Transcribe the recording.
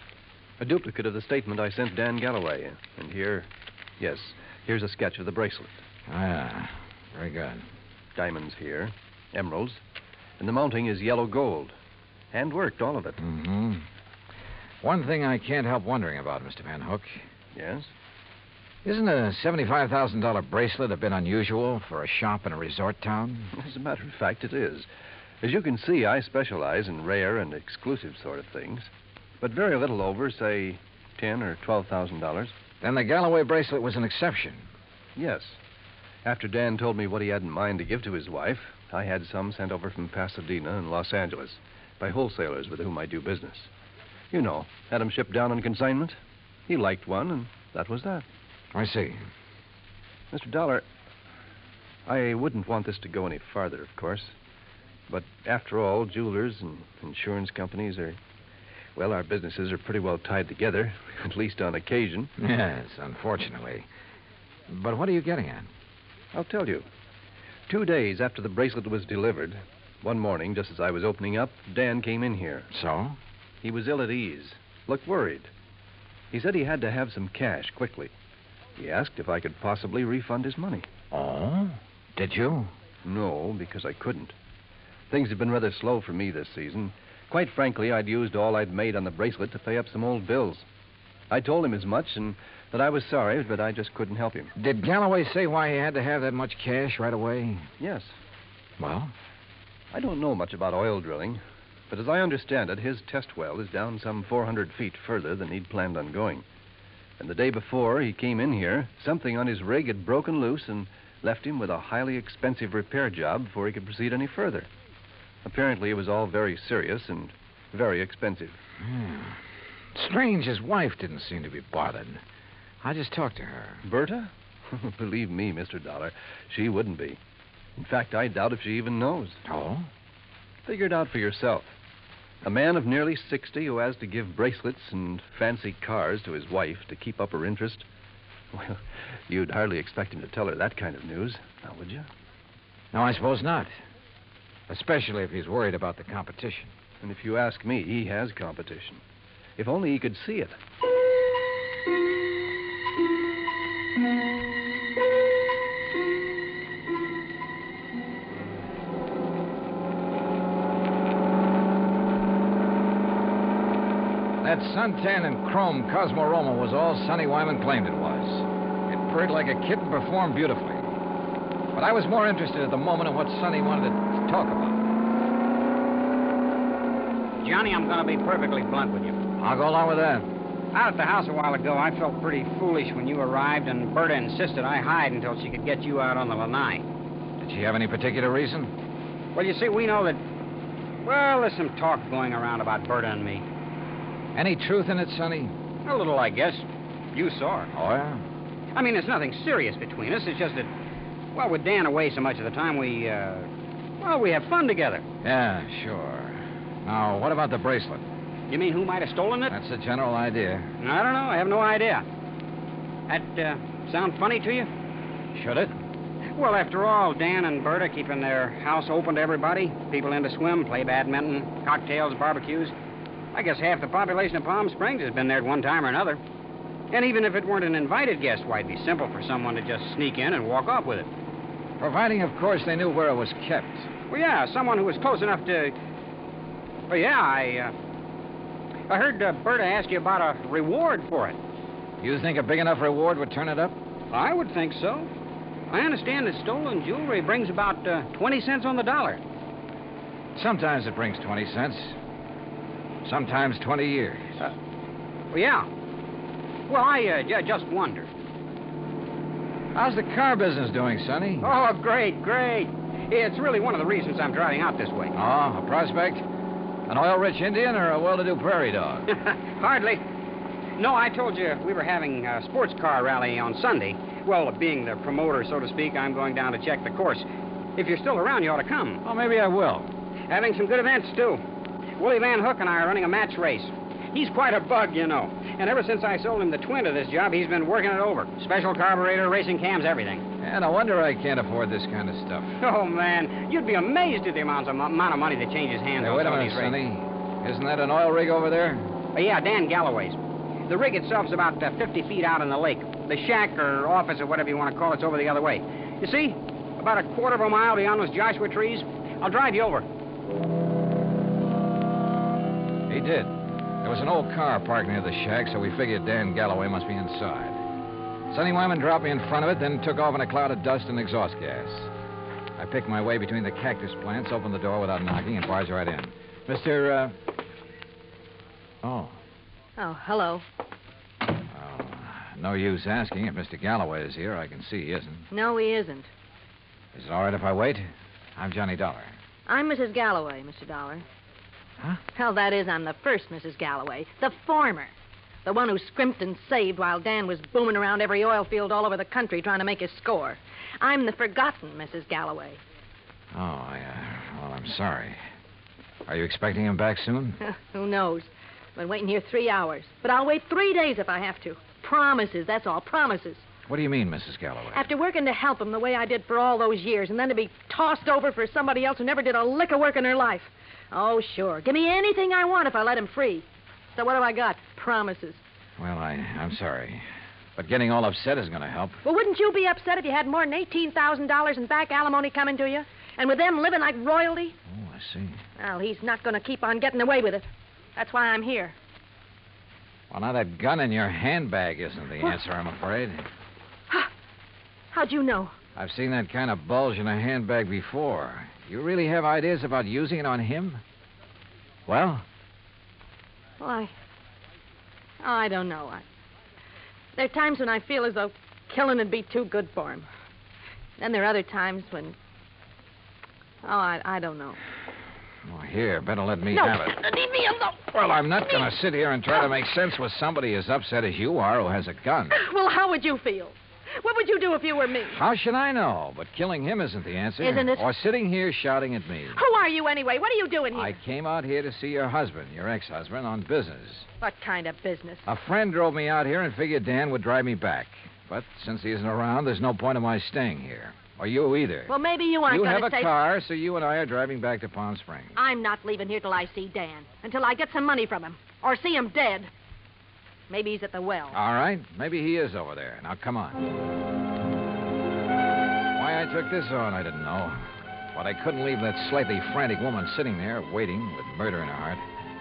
A duplicate of the statement I sent Dan Galloway. And here, yes, here's a sketch of the bracelet. Ah, very good. Diamonds here, emeralds, and the mounting is yellow gold. Handworked, all of it. hmm One thing I can't help wondering about, Mr. Van Hook. Yes? Isn't a $75,000 bracelet a bit unusual for a shop in a resort town? As a matter of fact, it is. As you can see, I specialize in rare and exclusive sort of things, but very little over, say, ten or twelve thousand dollars. Then the Galloway bracelet was an exception. Yes. After Dan told me what he had in mind to give to his wife, I had some sent over from Pasadena and Los Angeles by wholesalers with whom I do business. You know, had 'em shipped down on consignment. He liked one, and that was that. I see. Mr. Dollar, I wouldn't want this to go any farther, of course. But after all, jewelers and insurance companies are. Well, our businesses are pretty well tied together, at least on occasion. Yes, unfortunately. But what are you getting at? I'll tell you. Two days after the bracelet was delivered, one morning, just as I was opening up, Dan came in here. So? He was ill at ease, looked worried. He said he had to have some cash quickly. He asked if I could possibly refund his money. Oh? Did you? No, because I couldn't. Things have been rather slow for me this season. Quite frankly, I'd used all I'd made on the bracelet to pay up some old bills. I told him as much and that I was sorry, but I just couldn't help him. Did Galloway say why he had to have that much cash right away? Yes, Well? I don't know much about oil drilling, but as I understand it, his test well is down some 400 feet further than he'd planned on going. And the day before he came in here, something on his rig had broken loose and left him with a highly expensive repair job before he could proceed any further. Apparently, it was all very serious and very expensive. Strange, his wife didn't seem to be bothered. I just talked to her. Berta? Believe me, Mr. Dollar, she wouldn't be. In fact, I doubt if she even knows. Oh? Figure it out for yourself. A man of nearly 60 who has to give bracelets and fancy cars to his wife to keep up her interest. Well, you'd hardly expect him to tell her that kind of news, now would you? No, I suppose not. Especially if he's worried about the competition. And if you ask me, he has competition. If only he could see it. That suntan and chrome Cosmoroma was all Sonny Wyman claimed it was. It purred like a kitten, performed beautifully. But I was more interested at the moment in what Sonny wanted to talk about. Johnny, I'm going to be perfectly blunt with you. I'll go along with that. Out at the house a while ago, I felt pretty foolish when you arrived, and Berta insisted I hide until she could get you out on the lanai. Did she have any particular reason? Well, you see, we know that. Well, there's some talk going around about Berta and me. Any truth in it, Sonny? A little, I guess. You saw her. Oh, yeah? I mean, there's nothing serious between us. It's just that, well, with Dan away so much of the time, we, uh, well, we have fun together. Yeah, sure. Now, what about the bracelet? You mean who might have stolen it? That's the general idea. I don't know. I have no idea. That uh, sound funny to you? Should it? Well, after all, Dan and Berta keeping their house open to everybody. People in to swim, play badminton, cocktails, barbecues. I guess half the population of Palm Springs has been there at one time or another. And even if it weren't an invited guest, why, it'd be simple for someone to just sneak in and walk off with it. Providing, of course, they knew where it was kept. Well, yeah, someone who was close enough to. Well, yeah, I. Uh... I heard uh, Berta ask you about a reward for it. You think a big enough reward would turn it up? I would think so. I understand that stolen jewelry brings about uh, 20 cents on the dollar. Sometimes it brings 20 cents. Sometimes 20 years. Well, yeah. Well, I uh, ju- just wonder. How's the car business doing, Sonny? Oh, great, great. It's really one of the reasons I'm driving out this way. Oh, a prospect? An oil rich Indian or a well to do prairie dog? Hardly. No, I told you we were having a sports car rally on Sunday. Well, being the promoter, so to speak, I'm going down to check the course. If you're still around, you ought to come. Oh, maybe I will. Having some good events, too. Willie Van Hook and I are running a match race. He's quite a bug, you know. And ever since I sold him the twin to this job, he's been working it over. Special carburetor, racing cams, everything. And no wonder I can't afford this kind of stuff. Oh, man, you'd be amazed at the amounts of, amount of money that changes hands Hey, on wait a some of minute, these races. Sonny. Isn't that an oil rig over there? Uh, yeah, Dan Galloway's. The rig itself's about uh, 50 feet out in the lake. The shack or office or whatever you want to call it's over the other way. You see? About a quarter of a mile beyond those Joshua trees. I'll drive you over. He did. There was an old car parked near the shack, so we figured Dan Galloway must be inside. Sonny Wyman dropped me in front of it, then took off in a cloud of dust and exhaust gas. I picked my way between the cactus plants, opened the door without knocking, and barged right in. Mr. Uh... Oh. Oh, hello. Oh, No use asking. If Mr. Galloway is here, I can see he isn't. No, he isn't. Is it all right if I wait? I'm Johnny Dollar. I'm Mrs. Galloway, Mr. Dollar. Huh? Hell, that is, I'm the first Mrs. Galloway, the former. The one who scrimped and saved while Dan was booming around every oil field all over the country trying to make his score. I'm the forgotten Mrs. Galloway. Oh, yeah. Well, I'm sorry. Are you expecting him back soon? who knows? I've been waiting here three hours. But I'll wait three days if I have to. Promises, that's all, promises. What do you mean, Mrs. Galloway? After working to help him the way I did for all those years, and then to be tossed over for somebody else who never did a lick of work in her life. Oh, sure. Give me anything I want if I let him free. So what have I got? Promises. Well, I, I'm sorry. But getting all upset isn't going to help. Well, wouldn't you be upset if you had more than $18,000 in back alimony coming to you? And with them living like royalty? Oh, I see. Well, he's not going to keep on getting away with it. That's why I'm here. Well, now that gun in your handbag isn't the answer, I'm afraid. How'd you know? I've seen that kind of bulge in a handbag before. You really have ideas about using it on him? Well, Well, I. I don't know. I, there are times when I feel as though killing would be too good for him. Then there are other times when. Oh, I, I don't know. well, here, better let me no, have it. leave me alone. Well, I'm not going to sit here and try to make sense with somebody as upset as you are who has a gun. Well, how would you feel? What would you do if you were me? How should I know? But killing him isn't the answer. Isn't it? Or sitting here shouting at me. Who are you anyway? What are you doing here? I came out here to see your husband, your ex husband, on business. What kind of business? A friend drove me out here and figured Dan would drive me back. But since he isn't around, there's no point in my staying here. Or you either. Well, maybe you aren't you going have to a stay. car, so you and I are driving back to Palm Springs. I'm not leaving here till I see Dan, until I get some money from him, or see him dead. Maybe he's at the well. All right, maybe he is over there. Now come on. Why I took this on, I didn't know. But I couldn't leave that slightly frantic woman sitting there, waiting with murder in her heart.